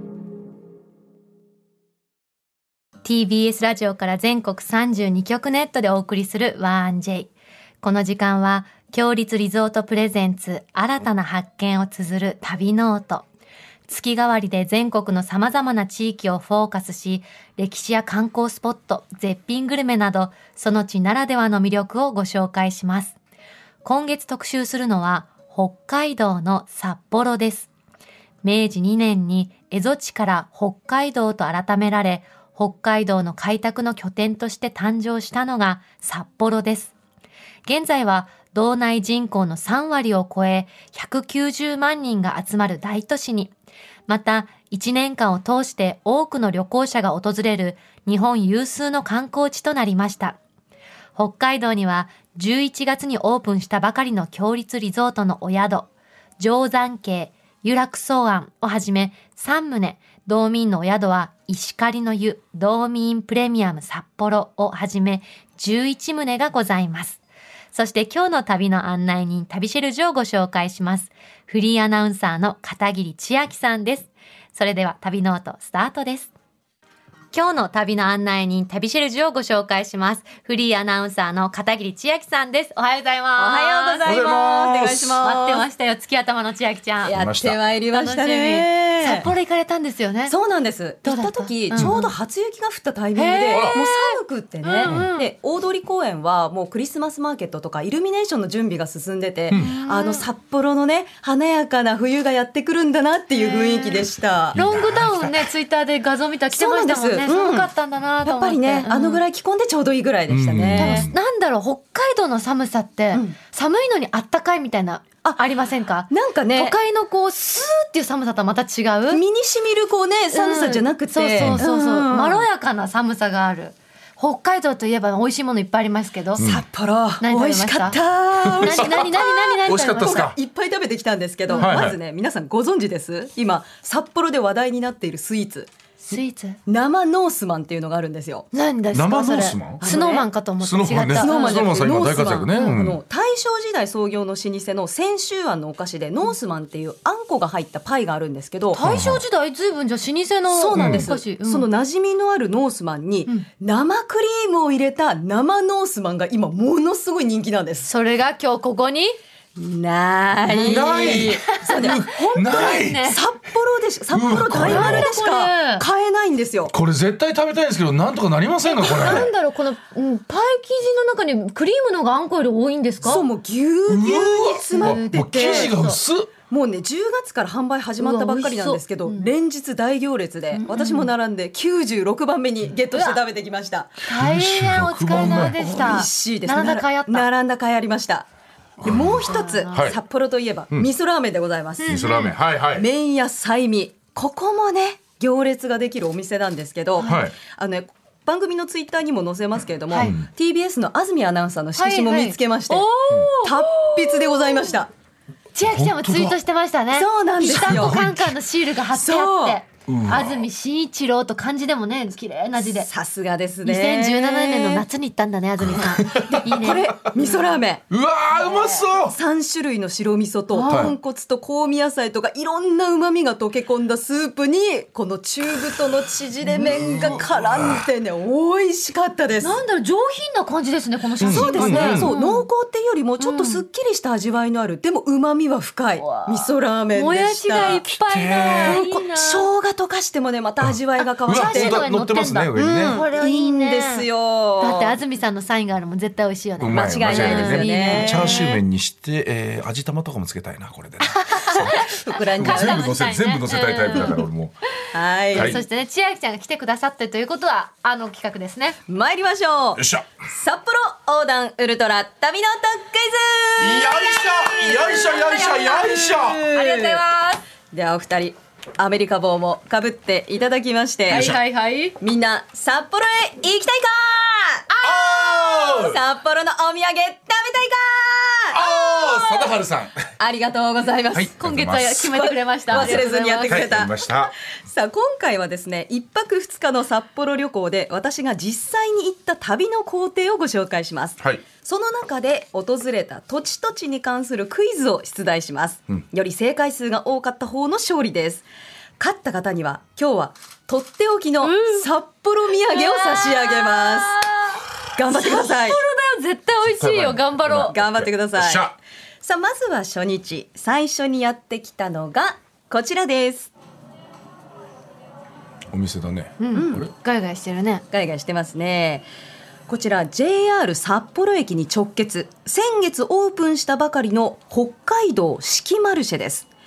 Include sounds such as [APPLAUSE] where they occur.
TBS ラジオから全国32局ネットでお送りするワン j この時間は、強立リゾートプレゼンツ新たな発見を綴る旅ノート。月替わりで全国の様々な地域をフォーカスし、歴史や観光スポット、絶品グルメなど、その地ならではの魅力をご紹介します。今月特集するのは、北海道の札幌です。明治2年に蝦夷地から北海道と改められ、北海道の開拓の拠点として誕生したのが札幌です。現在は道内人口の3割を超え、190万人が集まる大都市に、また1年間を通して多くの旅行者が訪れる日本有数の観光地となりました。北海道には11月にオープンしたばかりの強立リゾートのお宿、定山渓、湯楽草庵をはじめ3棟、道民のお宿は石狩の湯、道民プレミアム札幌をはじめ11棟がございます。そして今日の旅の案内人、旅シェルジュをご紹介します。フリーアナウンサーの片桐千秋さんです。それでは旅ノートスタートです。今日の旅の案内人、旅シェルジュをご紹介します。フリーアナウンサーの片桐千秋さんです。おはようございおます。はようございます。お願いします。待ってましたよ、月頭の千秋ちゃん。やってまいりま楽ししたみ。ね。札幌行かれたんですよね。そうなんです。ど行うっだったた時、うんちょうど初雪が降ったタイミングへで、ーもう寒くってね、うんうんで大通公園はもうクリスマスマーケットとかイルミネーションの準備が進んでて、あの札幌のね華やかな冬がやってくるんだなっていう雰囲気でした。ロングダウンね、ツイッターで画像見たら来てましたもそうんね。なんですうん寒かったんだなとや思っぱって。りね、あのぐい。らい着込んでちょうどいいぐらいでしたね。なんだろう、北海道の寒さって、うん寒いのにあったかいみたいな、あありませんか、なんか都ね、会のこう、スーっていう寒さとはまた違身う。に染みるこうね寒さじゃなくて、うんそうそうそうそう、んまろやかな寒さがある。北海道といえば美味しいものいっぱいありますけど。札幌何食べ美ま味したしかった。何何 [LAUGHS] 何何何何美味しかったっすかいっぱい食べてきたんですけど、はいはいまずね皆さんご存知です今札幌で話題になっているスイーツスイーツ生ノースマンっていうのがあるんですよ。何ですか生それノースマンスノーマンかと思ってスノーマ違ンっねた。スノーマンじゃなくてスノーノマーンスさん今大活マン躍ねうんあの大正時代創業の老舗の泉州庵のお菓子でノースマンっていうあんこが入ったパイがあるんですけど、大正時代ずいぶんじゃ老舗のそうなんです、お菓子うんその馴染みのあるノースマンにん生クリームを入れた生ノースマンが今ものすごい人気なんです。それが今日ここにない。ないそうね、ない、ね札幌でし札幌大丸でしか買えないんですよ。これ絶対食べたいんですけどなんとかなりませんかこなんれだろうこの、うん、パイ生地の中にクリームの方があんこより多いんですかそうもうぎゅうぎゅうに詰まってて、もう生地が薄っもうね10月から販売始まったばっかりなんですけど、うわ美味し連日大行列で、私も並んで96番目にゲットして食べてきました。大変お疲れ様でし美た味しいです。並んだかいあった並んだ甲斐ありました。でもう一つ、はい札幌といえば、味噌ラーメンでございます。味噌ラーメンはいはい麺屋菜味ここもね行列ができるお店なんですけど、はいあのね番組のツイッターにも載せますけれども、はい TBS の安住アナウンサーの色紙も見つけまして、はいはい達筆でございました。千秋ちゃんもツイートしてましたね本当だそうなんですよピタンコカンカンのシールが貼ってあってそううわ安住紳一郎と漢字でもね綺麗な字でさすがですね。 2017年の夏に行ったんだね安住さんいいねこれ味噌ラーメン。うわーうまそう三種類の白味噌とはい豚骨と香味野菜とかいろんな旨味が溶け込んだスープにこの中太の縮れ麺が絡んでね美味しかったです。なんだろう上品な感じですねこの写真そうですね、うんそう濃厚っていうよりもちょっとすっきりした味わいのある、でも旨味は深い味噌ラーメンもでやししがいたっぱいだこいい生な姜溶かしてもねまた味わいが変うわわって写真とかに載乗っっててんだますね上にね、これはいいんねですよだって安住さんのサインがあるもん絶対美味しいよねうまい間違いないですよねいいねチャーシュー麺にして、えー、味玉とかもつけたいなこれでね膨らんじゃう全部乗せ全部乗せたいタイプだから俺もはい、はいそしてね千秋ちゃんが来てくださってるということはあの企画ですね参りましょうよっしゃよ札幌横断ウルトラ旅の特クイズいしょよいしょよいしょよいしょありがとうございますすではお二人アメリカ帽もかぶっていただきまして、はいはいはいみんな札幌へ行きたいかあー札幌のお土産食べたいかあー貞治さんありがとうございます。はい今月は決めてくれました。忘れずにやってくはれい、たやりました。さあ今回はですね1泊2日の札幌旅行で私が実際に行った旅の工程をご紹介します、はいその中で訪れた土地土地に関するクイズを出題します、より正解数が多かった方の勝利です勝った方には今日はとっておきの札幌 [LAUGHS] 土産を差し上げます、頑張ってください絶対美味しいよ。頑張ろう。頑張ってくださよいっしゃさあまずは初日最初にやってきたのがこちらですお店だね。うんあれガイガイしてるね。ガイガイしてますね。こちら JR 札幌駅に直結先月オープンしたばかりの北海道四季マルシェです